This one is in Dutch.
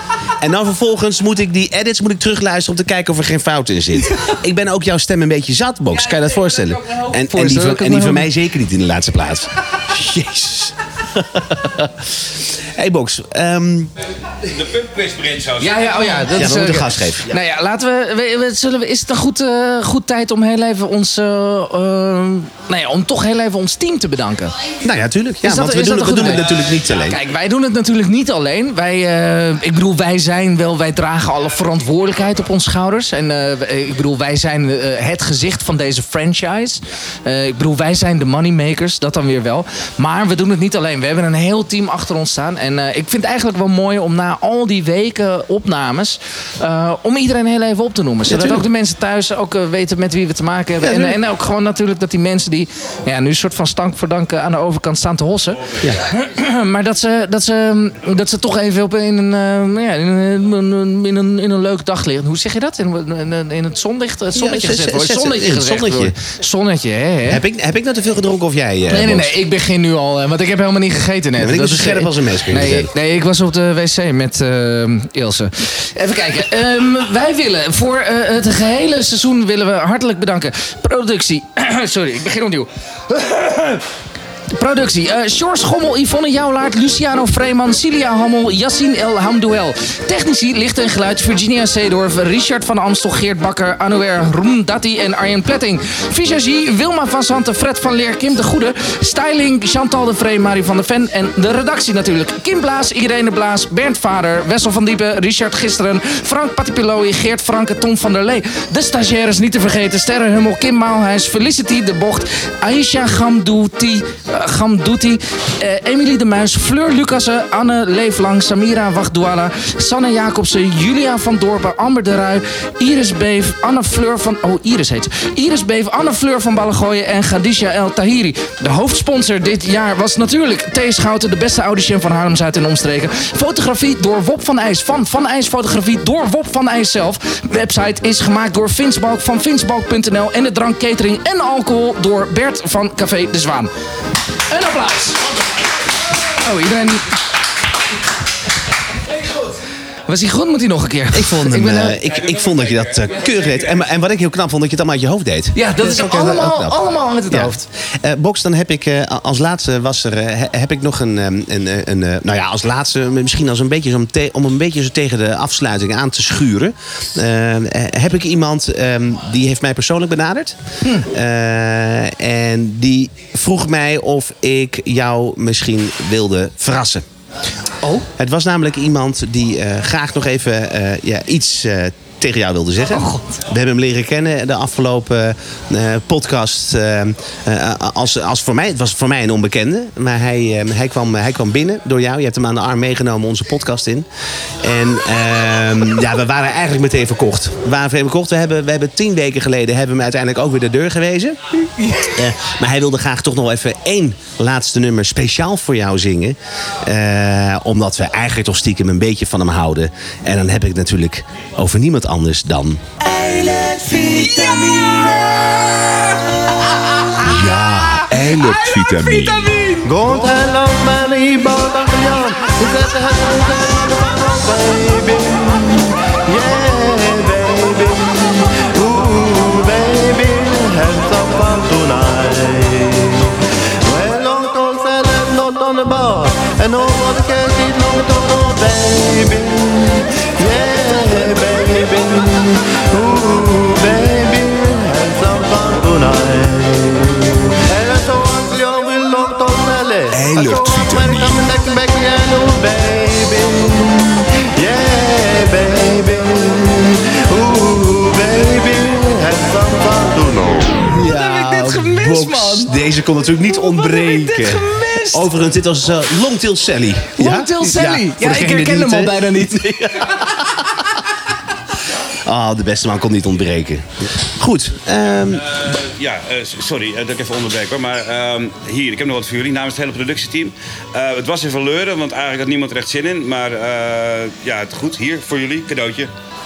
En dan vervolgens moet ik die edits moet ik terugluisteren om te kijken of er geen fout in zit. Ik ben ook jouw stem een beetje zat, Box. kan je dat voorstellen? En, en, die, voorstellen. van, Kan en die ik me van heel- mij zeker niet in de laatste plaats. Jezus. hey, Box. ehm, De pumpquizprint zou Ja, ja, oh ja, dat Ja, is, we moeten eh, gas geven. Nou ja, laten we, we- we- zullen we, is het een goed, eh, goed tijd om heel even ons, eh, eh, nou ja, om toch heel even ons team te bedanken? nou ja, tuurlijk. Ja, Is dat- want we is doen, dat het- we een doen goed het idee? natuurlijk niet alleen. Kijk, wij doen het natuurlijk niet alleen. Wij, eh, ik bedoel, wij zijn wel, wij dragen alle verantwoordelijkheid op onze schouders. En eh, ik bedoel, wij zijn eh, het gezicht van deze franchise. Eh, ik bedoel, wij zijn de moneymakers, dat dan weer wel. Maar we doen het niet alleen. We hebben een heel team achter ons staan. En eh, ik vind het eigenlijk wel mooi om na al die weken opnames, eh, om iedereen heel even op te noemen. Zodat ook de mensen thuis ook eh, weten met wie we te maken hebben. en, en ook gewoon natuurlijk dat die mensen die ja, nu een soort van stank voor dank eh, aan de overkant staan te hossen. Maar dat ze, dat ze, mm, dat ze toch even op in, een, eh, nou ja, in, een, in, een, in een leuk daglicht. Hoe zeg je dat? In, in, in het zonlicht, het zonnetje Ja, zet- gezet worden. zet- Zonnetje in het gezet zonnetje. worden. Zonnetje, hè? hè? Heb ik, heb ik nou te veel gedronken of jij? eh, Nee, nee, Box? nee, ik begin nu al, eh, want ik heb helemaal niet gegeten net. Ja, maar ik was is scherp als een mes, kun je Nee, vertellen. nee, ik was op de wc met eh, Ilse. Even kijken. Ehm, wij willen voor eh, het gehele seizoen willen we hartelijk bedanken. Productie. Sorry, ik begin opnieuw. Productie. eh Sjors Gommel, Yvonne Jouwlaert, Luciano Vreeman, Cilia Hammel, Yassine El Hamdouel. Technici, licht en geluid, Virginia Seedorf, Richard van Amstel, Geert Bakker, Anouer Roemdati en Arjen Pletting. Visagie, Wilma van Santen, Fred van Leer, Kim de Goede. Styling, Chantal de Vree, Marie van der Ven. En de redactie natuurlijk. Kim Blaas, Irene Blaas, Bernd Vader, Wessel van Diepen, Richard Gisteren, Frank Patipiloi, Geert Franke, Tom van der Lee. De stagiaires niet te vergeten, Sterrenhummel, Kim Maalhuis, Felicity de Bocht, Aisha Gamdouti, eh, Gamdouti eh, Emily de Muis, Fleur Lucassen, Anne Leeflang, Samira Wachtdouala, Sanne Jacobsen, Julia van Dorpen, Amber de Rui, Iris Beef, Anne Fleur van... Oh, Iris heet ze. Iris Beef, Anne Fleur van Ballengooien en Khadija El Tahiri. De hoofdsponsor dit jaar was natuurlijk T. Schouten, de beste audition van Haarlem-Zuid en omstreken. Fotografie door Wop van IJs, van Van IJs Fotografie door Wop van IJs zelf. Website is gemaakt door Vinsbalk van vinsbalk.nl en de drank catering en alcohol door Bert van Café De Zwaan. Een applaus. Oh, iedereen... Was hij goed? Moet hij nog een keer? Ik vond, hem, ben, eh, eh, ik, ik vond dat je dat eh, keurig deed. En, en wat ik heel knap vond, dat je het allemaal uit je hoofd deed. Ja, dat is ook heel- heel allemaal, knap. allemaal uit het Ja. hoofd. Eh, Box, dan heb ik eh, als laatste was er, eh, he- heb ik nog een, ehm, een, eh, een, eh, nou ja, als laatste misschien als een beetje zo om te- om een beetje zo tegen de afsluiting aan te schuren, eh, eh, heb ik iemand ehm, die heeft mij persoonlijk benaderd Eh, en die vroeg mij of ik jou misschien wilde verrassen. Oh? Het was namelijk iemand die eh, graag nog even eh, ja, iets eh, tegen jou wilde zeggen. We hebben hem leren kennen de afgelopen eh, podcast. eh, eh, als, als voor mij, het was voor mij een onbekende. Maar hij, eh, hij, kwam, hij kwam binnen door jou. Je hebt hem aan de arm meegenomen onze podcast in. En ehm, ja, we waren eigenlijk meteen verkocht. We waren meteen verkocht. We hebben, we hebben tien weken geleden hebben we hem uiteindelijk ook weer de deur gewezen. Eh, maar hij wilde graag toch nog even één laatste nummer speciaal voor jou zingen. Eh, omdat we eigenlijk toch stiekem een beetje van hem houden. En dan heb ik het natuurlijk over niemand anders dan. Eindelijk vitamine. And nobody can eat no dodo, baby. Yeah, baby. Ooh, baby, have some fun tonight. En als zo als je al wil nog tot nelle. Eindelijk vitamine. back and oh baby. Yeah baby. Ooh baby. Have some fun tonight. Ja, heb ik dit gemist, man? Deze kon natuurlijk niet ontbreken. heb ik dit gemist? Overigens, dit was eh, Long Till Sally. Long Till Sally. Ja, voor ik degene herken die hem het, al eh, bijna niet. Ah, de beste man kon niet ontbreken. Goed, ehm, ja, eh, s- sorry eh, dat ik even onderbreek hoor. Maar ehm, hier, ik heb nog wat voor jullie namens het hele productieteam. Eh, het was even leuren, want eigenlijk had niemand er echt zin in. Maar eh, ja, het goed. Hier, voor jullie, cadeautje.